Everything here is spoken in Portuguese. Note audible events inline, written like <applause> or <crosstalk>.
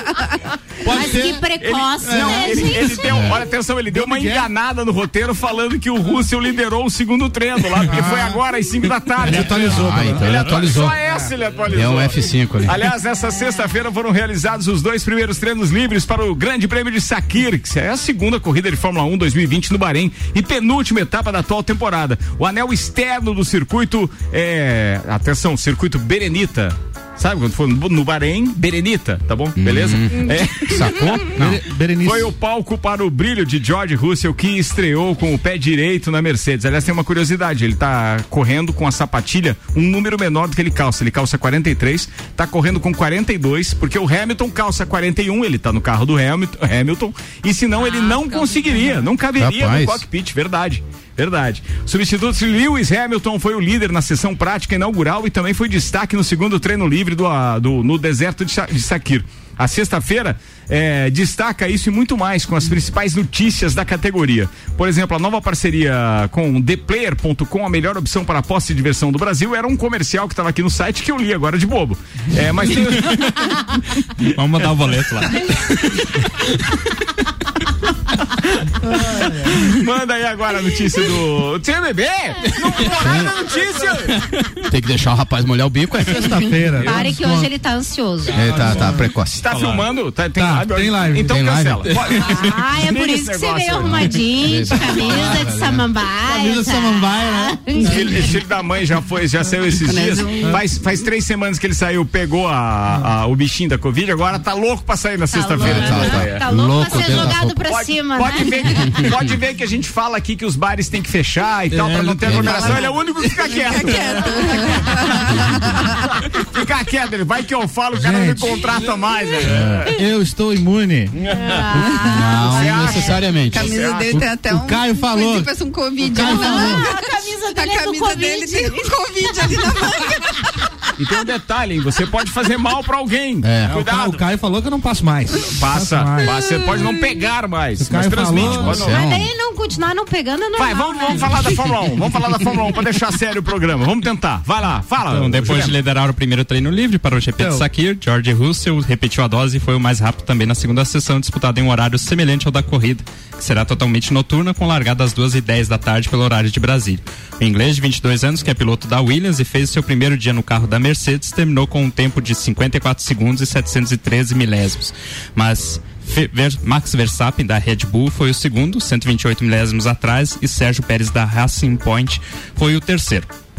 Pode Mas que é. ser. precoce, Não, né, ele, gente? ele deu, olha, atenção, ele deu uma Miguel. enganada no roteiro falando que o Russell liderou o segundo treino lá, porque foi agora às 5 da tarde. Ele atualizou. Ah, mano. então ele atualizou. Só essa ele atualizou. Deu um F5 ali. Aliás, essa sexta-feira foram realizados os dois primeiros treinos livres para o Grande Prêmio de Sakir, que é a segunda corrida de Fórmula 1 2020 no Bahrein e penúltima etapa da atual temporada. O anel externo do circuito é. Atenção, circuito Berenita. Sabe quando foi no, no Bahrein? Berenita, tá bom? Beleza? É. Sacou? Não. Berenice. Foi o palco para o brilho de George Russell, que estreou com o pé direito na Mercedes. Aliás, tem uma curiosidade: ele tá correndo com a sapatilha um número menor do que ele calça. Ele calça 43, tá correndo com 42, porque o Hamilton calça 41, ele tá no carro do Hamilton, Hamilton e senão ele não conseguiria, não caberia no Rapaz. cockpit, verdade. Verdade. O substituto Lewis Hamilton foi o líder na sessão prática inaugural e também foi destaque no segundo treino livre do, ah, do- no deserto de, Sa- de Sakir. A sexta-feira eh, destaca isso e muito mais com as principais notícias da categoria. Por exemplo, a nova parceria com ThePlayer.com, a melhor opção para a posse e diversão do Brasil, era um comercial que estava aqui no site que eu li agora de bobo. É, mas tem, Vamos mandar o boleto lá. manda aí agora a notícia do TNB! Não moraram na notícia! Tem que deixar o rapaz molhar o bico, é? Sexta-feira. Pare que hoje ele tá ansioso. É, tá, tá, precoce. Tá filmando? Tá, tem, Tá, live, tem live. Então Tem live. cancela. Pode- Ah, é por Esse isso que você veio negócio aí. arrumadinho, de camisa de samambaia. Tá Camisa samambaia, né? Esse filho, esse filho da mãe já foi, já saiu esses Né? dias. Faz, faz três semanas que ele saiu, pegou a, a- o bichinho da Covid, agora tá louco pra sair na Tá sexta-feira. louco, tá, né? tá. Tá louco Louco pra ser dentro da jogado roupa. pra Pode, cima, pode né? ver que, pode ver que a gente fala aqui que os bares têm que fechar e tal, pra não ter aglomeração. Ele é o único que fica quieto. <laughs> Fica quieto, ele vai que eu falo, o cara não me Gente. contrata mais. né? Eu estou imune. Hum. Não, acha? necessariamente. A camisa dele tem até um. Caio falou. coisinho, Parece um Covid. Caio ali na falou. manga. Ah, A camisa é A camisa dele tem um Covid ali na mão. E tem um detalhe, hein? você pode fazer mal pra alguém. É. O Ca- O Cuidado. Caio falou que eu não passo mais. Passa, mais. passa, você pode não pegar mais, O mas Caio transmite. falou, pode não. você é Mas um- daí não continuar não pegando, é né? não. Vai, vamos, vamos falar da Fórmula 1. Vamos falar da Fórmula 1 pra deixar sério o programa. Vamos tentar. Vai lá, fala. Então, depois de Juliano. liderar o primeiro treino livre para o GP de Então. Sakir, George Russell repetiu a dose e foi o mais rápido também na segunda sessão, disputada em um horário semelhante ao da corrida, que será totalmente noturna, com largada às 2h10 da tarde pelo horário de Brasília. O inglês de 22 anos, que é piloto da Williams e fez seu primeiro dia no carro da Mercedes, terminou com um tempo de 54 segundos e 713 milésimos. Mas Fe- Ver- Max Verstappen da Red Bull foi o segundo, 128 milésimos atrás, e Sérgio Pérez da Racing Point foi o terceiro.